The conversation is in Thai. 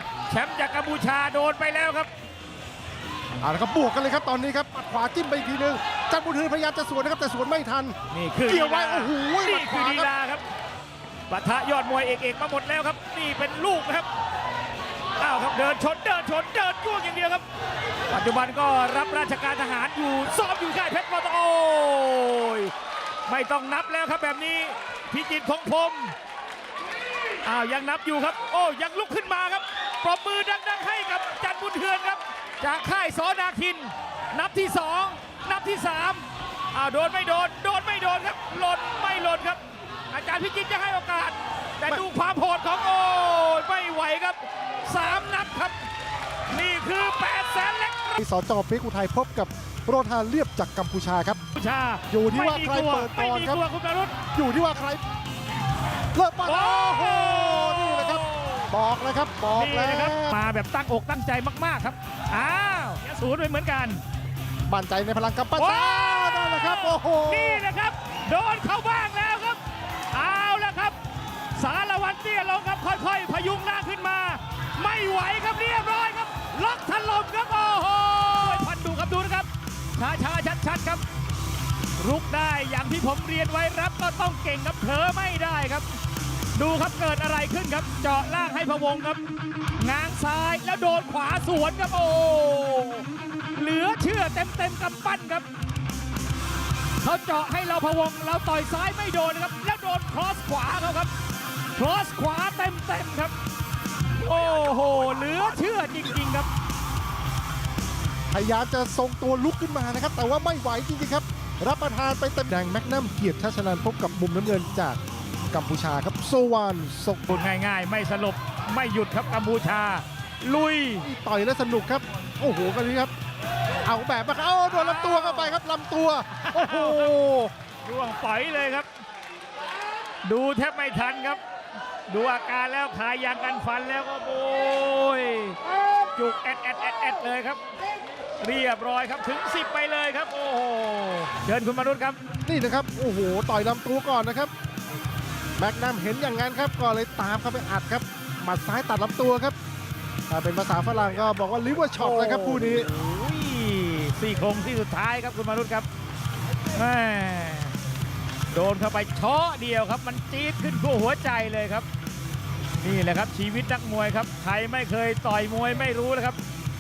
แชมป์จากกัมพูชาโดนไปแล้วครับเอาละครับบวกกันเลยครับตอนนี้ครับปัดขวาจิ้มไปอีกทีหนึงจันบุญฮือพยายามจะสวนนะครับแต่สวนไม่ทันนี่คือเกี่ยวไว้โอ้โหนี่คือหมัดขวาครับลีลาครับปะทะยอดมวยเอกเอกมาหมดแล้วครับ นี่เป็นลูกนะครับ อ้าวครับเดินชนเดินชนเดินจ้วงอย่างเดียวครับ ปัจจุบันก็รับราชการทหารอยู่ซ้อมอยู่ค่ายเพชรมอเตอร์โอ้ยไม่ต้องนับแล้วครับแบบนี้พิจิตรของผมอ้าวยังนับอยู่ครับ โอ้ยังลุกขึ้นมาครับปรบมือดังๆให้กับจันบุญเทือนครับ จากค่ายสอนาคิน นับที่สองนับที่สามอ้าวโดนไม่โดนโดนไม่โดนครับหล่นไม่หล่นครับ อาจารย์พิจิตรจะให้โอกาส แต่ดูความโหดของโอ้ยไม่ไหว ครับสามนัดครับ นี่คือ8แสนเล็กสจพริกอุทัยพบกับโรธาเรียบจากกัมพูชาครับกัมพูชาอยู่ที่ว่าใครไม่มีกลัเปิดก่อนไม่มีครับกลัวคุณนรุตอยู่ที่ว่าใครเลิกปัดโอ้โอ้โหโหนี่แหละครับบอกแล้วครับบอกนี่แล้นะครับวมาแบบตั้งอกตั้งใจมากๆครับอ้าวเสียศูนย์ไปเหมือนกันมั่นใจในพลังกัมพูชานั่นแหละครับโอ้โหนี่นะครับ โดนเข้าบ้าง ไม่ไหวครับเรียบร้อยครับ ล็อกถล่มครับโอ้โหพันดูครับดูนะครับช้าช้าชัดชัดครับ รุกได้อย่างที่ผมเรียนไว้รับก็ต้องเก่งครับเผลอไม่ได้ครับ ดูครับเกิดอะไรขึ้นครับ เจาะล่างให้พะวงครับง้างซ้ายแล้วโดนขวาสวนครับโอ้เหลือเชื่อเต็มเต็มกำปั้นครับเขาเจาะให้เราพะวงเราต่อยซ้ายไม่โดนนะครับ แล้วโดนครอสขวาเขาครับครอสขวาเต็ม โอ้โห เหลือเชื่อจริง ๆ ครับ พยายามจะทรงตัวลุกขึ้นมานะครับ แต่ว่าไม่ไหวจริงๆครับ รับประทานไปเต็มแดงแมกนัมเกียรติชัชนันพบกับมุมน้ำเงินจากกัมพูชาครับโซวานสกพูดง่าย ๆ ไม่สลบไม่หยุดครับกัมพูชา ลุยนี่ต่อยแล้วสนุกครับ โอ้โหกันนี้ครับ เอาแบบมาครับเอาโดนลำตัวเข้าไปครับลำตัว โอ้โหร่วงปล่อยเลยครับ ดูแทบไม่ทันครับ ดูอาการแล้วขายยางกันฟันแล้วก็โอ้ยจุกแอดแอดแอดแอดเลยครับ เรียบร้อยครับถึง 10 ไปเลยครับ โอ้โหเชิญคุณมนุษย์ครับ นี่นะครับ โอ้โห ต่อยลำตัวก่อนนะครับ แมกนัมเห็นอย่างนั้นครับ ก็เลยตามเข้าไปอัดครับ หมัดซ้ายตัดลำตัวครับ ถ้าเป็นภาษาฝรั่งก็บอกว่าลิเวอร์ช็อตนะครับคู่นี้โอ้ยสี่โครงที่สุดท้ายครับคุณมนุษย์ครับแม่โดนเข้าไปช้อเดียวครับ มันจี๊ดขึ้นขั้วหัวใจเลยครับ นี่แหละครับชีวิตนักมวยครับใครไม่เคยต่อยมวยไม่รู้นะครับ